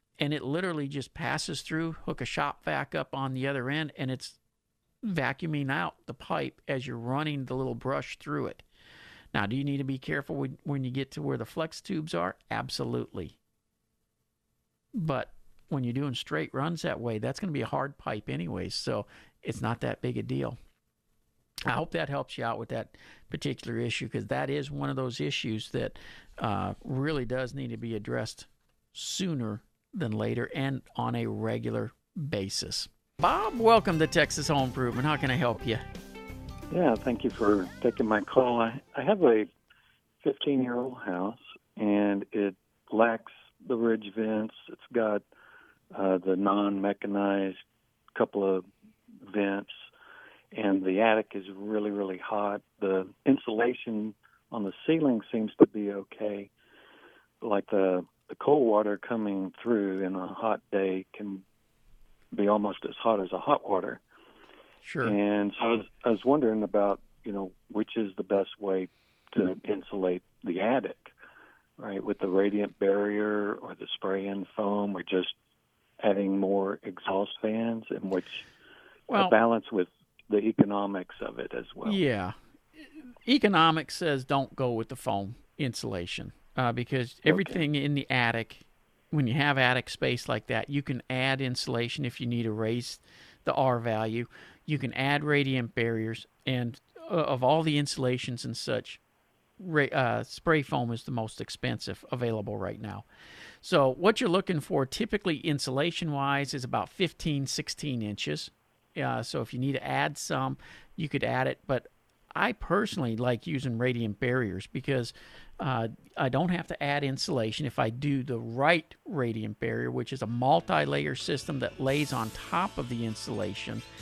And it literally just passes through, hook a shop vac up on the other end, and it's vacuuming out the pipe as you're running the little brush through it. Now, do you need to be careful when, when you get to where the flex tubes are? Absolutely. But when you're doing straight runs that way, that's going to be a hard pipe anyway, so it's not that big a deal. I hope that helps you out with that particular issue because that is one of those issues that uh, really does need to be addressed sooner than later and on a regular basis. Bob, welcome to Texas Home Improvement. How can I help you? Yeah, thank you for taking my call. I, I have a 15 year old house, and it lacks the ridge vents. It's got uh, the non mechanized couple of vents, and the attic is really, really hot. The insulation on the ceiling seems to be okay. Like the the cold water coming through in a hot day can be almost as hot as a hot water. Sure. And so I was, I was wondering about, you know, which is the best way to insulate the attic, right? With the radiant barrier or the spray in foam or just adding more exhaust fans and which Well- a balance with the economics of it as well. Yeah. Economics says don't go with the foam insulation uh, because everything in the attic, when you have attic space like that, you can add insulation if you need to raise the R value. You can add radiant barriers, and uh, of all the insulations and such, uh, spray foam is the most expensive available right now. So, what you're looking for typically insulation wise is about 15, 16 inches. Uh, so, if you need to add some, you could add it. But I personally like using radiant barriers because uh, I don't have to add insulation if I do the right radiant barrier, which is a multi layer system that lays on top of the insulation.